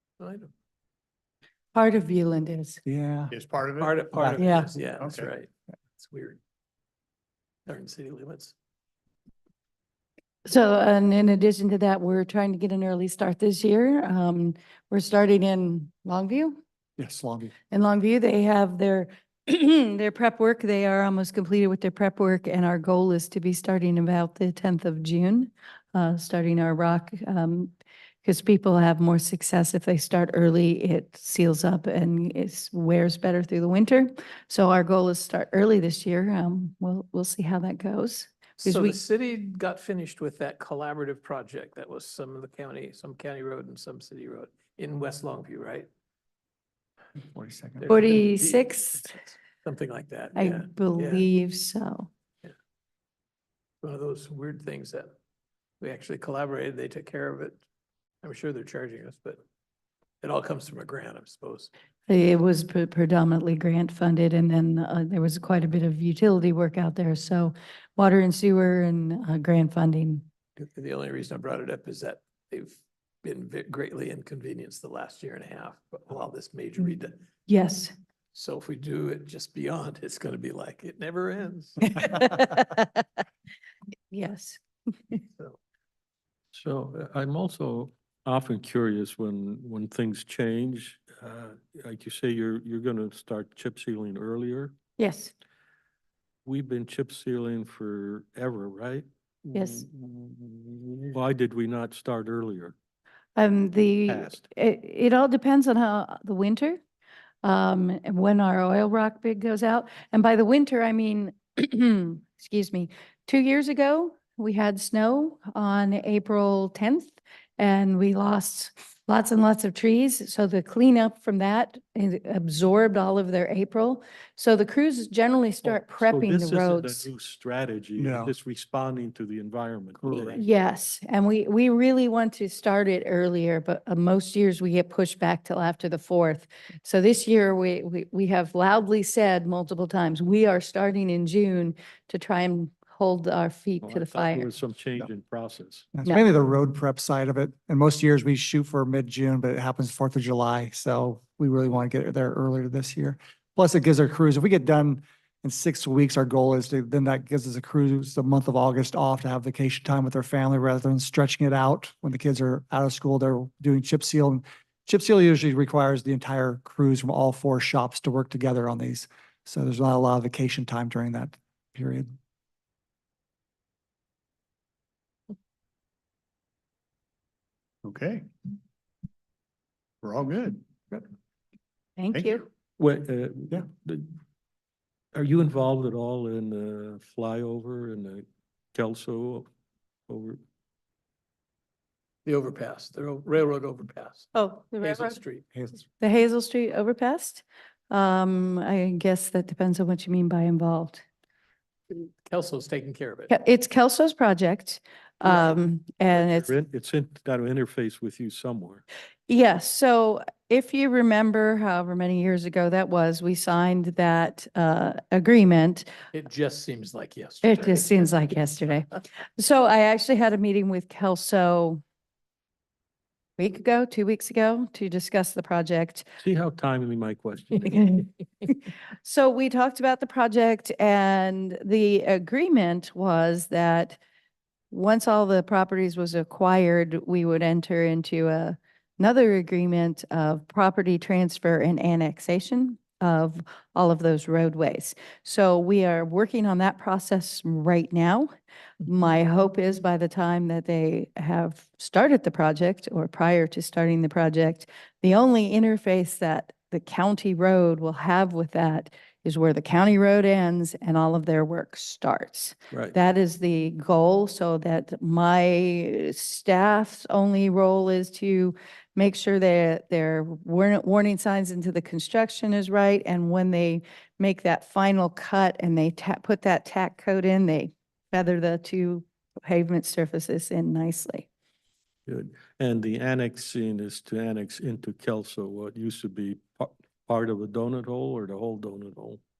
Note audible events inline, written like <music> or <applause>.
Kind of. Part of Beeland is. Yeah. Is part of it? Part of, part of it Yeah. is, yeah, that's Okay. right. It's weird. They're in city limits. So, and in addition to that, we're trying to get an early start this year. Um, we're starting in Longview. Yes, Longview. In Longview, they have their, <clears throat> their prep work. They are almost completed with their prep work and our goal is to be starting about the tenth of June, uh, starting our rock. Um, because people have more success if they start early. It seals up and it wears better through the winter. So our goal is start early this year. Um, we'll, we'll see how that goes. Because So we- the city got finished with that collaborative project that was some of the county, some county road and some city road in West Longview, right? Forty second. They're- they're deep, 46th. Something like that, I yeah. believe so. One of those weird things that we actually collaborated, they took care of it. I'm sure they're charging us, but it all comes from a grant, I suppose. It was pre- predominantly grant funded and then uh, there was quite a bit of utility work out there. So water and sewer and uh, grant funding. The only reason I brought it up is that they've been ve- greatly inconvenienced the last year and a half, but while this major Mm. redo. <laughs> Yes. <laughs> So if we do it just beyond, it's gonna be like, it never <laughs> ends. Yes. So, So uh, I'm also often curious when, when things change. uh, Like you say, you're, you're going to start chip sealing earlier. Yes. We've been chip sealing forever, right? Yes. Why did we not start earlier? Um, the, Past. it, it all depends on how the winter, um, and when our oil rock bid goes out. And by the winter, I mean, <clears throat> excuse me, two years ago, we had snow on April tenth and we lost lots and lots of trees. So the cleanup from that it absorbed all of their April. So the crews generally start Oh, so prepping this the isn't a roads. New strategy, you're No. just responding to the environment. Correct. today. Yes, and we, we really want to start it earlier, but uh, most years we get pushed back till after the fourth. So this year, we, we, we have loudly said multiple times, we are starting in June to try and hold our feet Well, Oh, I to the thought There fire. was some change in process. It's No. mainly the road prep side of it. And most years we shoot for mid-June, but it happens Fourth of July. So we really want to get it there earlier this year. Plus it gives our crews, if we get done in six weeks, our goal is to, then that gives us a cruise the month of August off to have vacation time with their family rather than stretching it out. When the kids are out of school, they're doing chip seal. and Chip seal usually requires the entire crews from all four shops to work together on these. So there's not a lot of vacation time during that period. Okay. We're all good. Thank Thank you. What, uh, Yeah. the- are you involved at all in the flyover and the Kelso over? The overpass, the ro- railroad overpass, Oh, the Hazel Street. Hazel's- The Hazel Street overpass? Um, I guess that depends on what you mean by involved. Kelso's taking care of it. Ke- It's Kelso's project, Yeah. um, and it's. You're in- It's in, got to interface with you somewhere. Yes, so if you remember however many years ago that was, we signed that uh agreement. It just seems like yesterday. It just seems like <laughs> yesterday. So I actually had a meeting with Kelso a week ago, two weeks ago, to discuss the project. See how timely my question <laughs> is? Mm-hmm. So we talked about the project and the agreement was that once all the properties was acquired, we would enter into a- another agreement of property transfer and annexation of all of those roadways. So we are working on that process right now. My hope is by the time that they have started the project or prior to starting the project, the only interface that the county road will have with that is where the county road ends and all of their work starts. Right. That is the goal, so that my staff's only role is to make sure that their warn- warning signs into the construction is right. And when they make that final cut and they ta- put that tack coat in, they feather the two pavement surfaces in nicely. Good. And the annexing is to annex into Kelso what used to be pa- part of a donut hole or the whole donut hole?